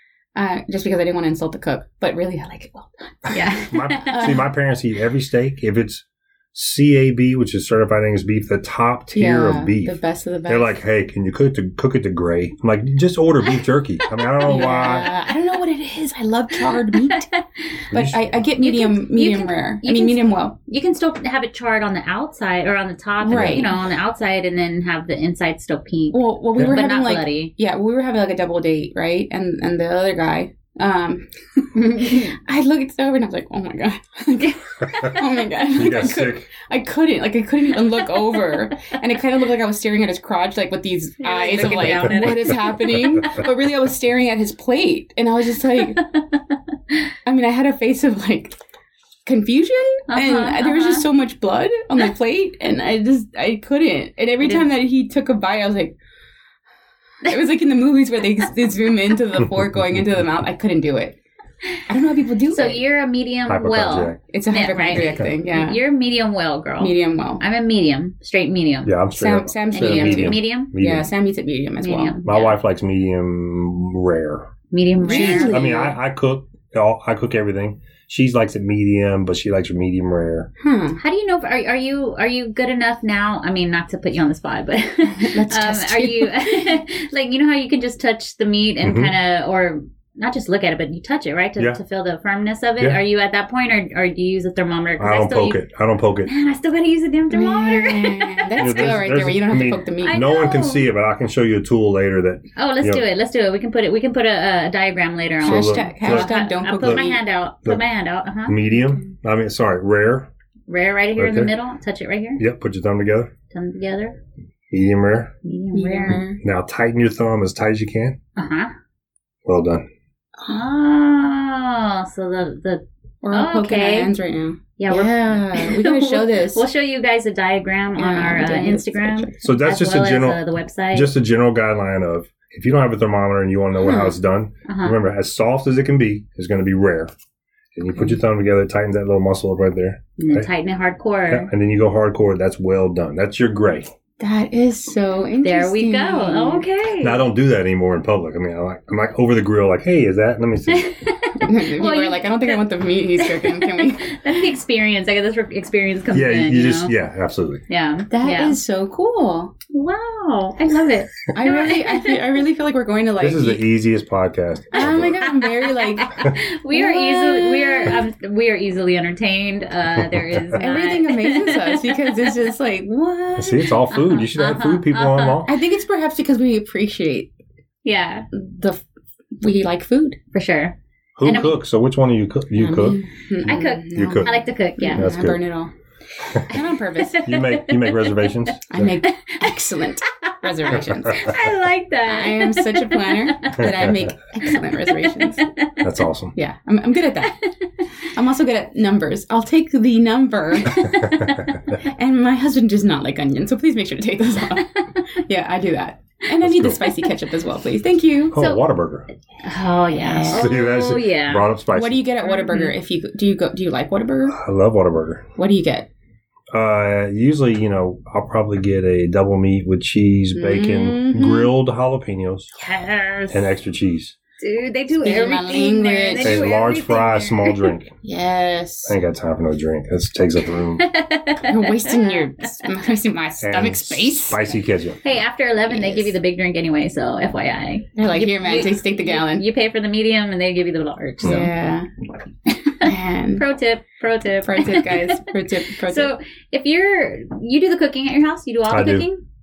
uh, just because I didn't want to insult the cook. But really, I like it well. Yeah. my, see, my parents eat every steak if it's CAB, which is certified Angus beef, the top tier Yeah, of beef. the best of the best. They're like, hey, can you cook it to cook it to gray? I'm like, just order beef jerky. I mean, I don't know "Oh, why. Yeah, I don't know what it is. I love charred meat, but You sh- I, I get medium, can- you medium can- rare. you I mean, can- medium well. you can still have it charred on the outside or on the top, and, Right. you know, on the outside, and then have the inside still pink, Well, well, we Yeah. were but having not like bloody. yeah, we were having like a double date, right? And and the other guy, um, I looked over and I was like, oh my god, oh my god, you got I, could, sick. I couldn't, like I couldn't even look over, and it kind of looked like I was staring at his crotch, like with these You're, like, eyes of looking like, down at what is happening? But really, I was staring at his plate, and I was just like, I mean, I had a face of like confusion and Uh-huh, uh, there was uh-huh. just so much blood on the plate, and I just I couldn't. And every It is- time that he took a bite, I was like, it was like in the movies where they, they zoom into the fork going into the mouth. I couldn't do it. I don't know how people do uh-huh. So it. you're a medium well. Hypochondriac. it's a Yeah, right. hypochondriac thing. Yeah. You're a medium well, girl. medium well. I'm a medium, straight medium. Yeah, I'm straight. Sam, up. Sam's And you're medium, Medium. too. medium, Medium. Yeah, Sam eats it medium as well. medium. My yeah. wife likes medium rare. medium Really? rare. I mean, I, I cook. all- I cook everything. She likes it medium, but she likes it medium rare. Huh. How do you know? If, are, are you are you good enough now? I mean, not to put you on the spot, but Let's test Um, are you you. like you know how you can just touch the meat and Mhm. kind of or not just look at it, but you touch it right to, Yeah. to feel the firmness of it. Yeah. Are you at that point, or, or do you use a thermometer? I don't poke use, it. I don't poke it. Man, I still gotta use a damn thermometer. Man, that's good You know, there's- right there's- there. Where you don't have I mean, to poke the meat. I no one can know. see it, but I can show you a tool later that oh, let's Yeah. do it. Let's do it. We can put it. We can put a, a diagram later on. So look, hashtag hashtag don't I'll poke put the my meat. hand out. Look. Put my hand out. Uh huh. medium. I mean, sorry, rare. Rare right here in the Okay. middle. Touch it right here. Yep, put your thumb together. Come together. Medium rare. Medium, rare. Yeah. Now tighten your thumb as tight as you can. Uh huh. Well done. Mm-hmm. Oh, so the the We're all poking our Okay. hands right now. yeah, we're Yeah, we gotta show this. We'll show you guys a diagram on Yeah, our uh, yeah, it's Instagram. such So that's as just well a as, general, uh, the website. just a general guideline of if you don't have a thermometer and you want to know how Huh. it's done. uh-huh. Remember, as soft as it can be is going to be rare. And you put your thumb together, tighten that little muscle up right there, And then right. tighten it Yeah, hardcore. and then you go hardcore. That's well done. That's your gray. a- that is so interesting. There we go. Oh, okay. Now I don't do that anymore in public. I mean, I like, I'm like over the grill, like, hey, is that? Let me see. People Well, are you- like, I don't think I want the meat he's cooking. Can we? That's the experience. I guess that's where experience comes yeah, in. you know? just, yeah, absolutely. yeah. That is yeah. so cool. wow. I love it. I really, I, feel, I really feel like we're going to like. this is the easiest podcast. oh my god, I'm very like we are easily we are What? um, we are easily entertained. Uh, there is not- everything amazes us because it's just like what. See, it's all food. You should have Uh-huh, food people uh-huh. on law. I think it's perhaps because we appreciate yeah, the f- we like food. for sure. Who And I'm- cooks? So which one do you cook? You Um, cook. mm, Mm-hmm. I cook. no. You cook. I like to cook. Yeah. That's I good. burn it all. And on purpose. You make you make reservations. I make excellent reservations. I like that. I am such a planner that I make excellent reservations. That's awesome. Yeah, I'm, I'm good at that. I'm also good at numbers. I'll take the number, and my husband does not like onions, so please make sure to take those off. Yeah, I do that. And I That's need the cool. spicy ketchup as well, please. Thank you. Oh, So- Whataburger. Oh yeah. See, that's- Oh yeah. Brought up spicy. What do you get at Whataburger? If you do you go do you like Whataburger? I love Whataburger. What do you get? Uh, usually, you know, I'll probably get a double meat with cheese, bacon, Mhm. grilled jalapenos, Yes. and extra cheese. Dude, they do Speak my everything. there. language. They A do large everything fry, there. small drink. Yes. I ain't got time for no drink. That takes up room. You're wasting your I'm wasting my stomach And space. Spicy ketchup. Hey, after eleven, they Yes. give you the big drink anyway. So FYI, They're like, You- here, man, you- take, take the gallon. you pay for the medium, and they give you the large. So. yeah. Man. Pro tip. Pro tip. pro tip, guys. Pro tip. Pro tip. So if you're you do the cooking at your house, you do all I the do. cooking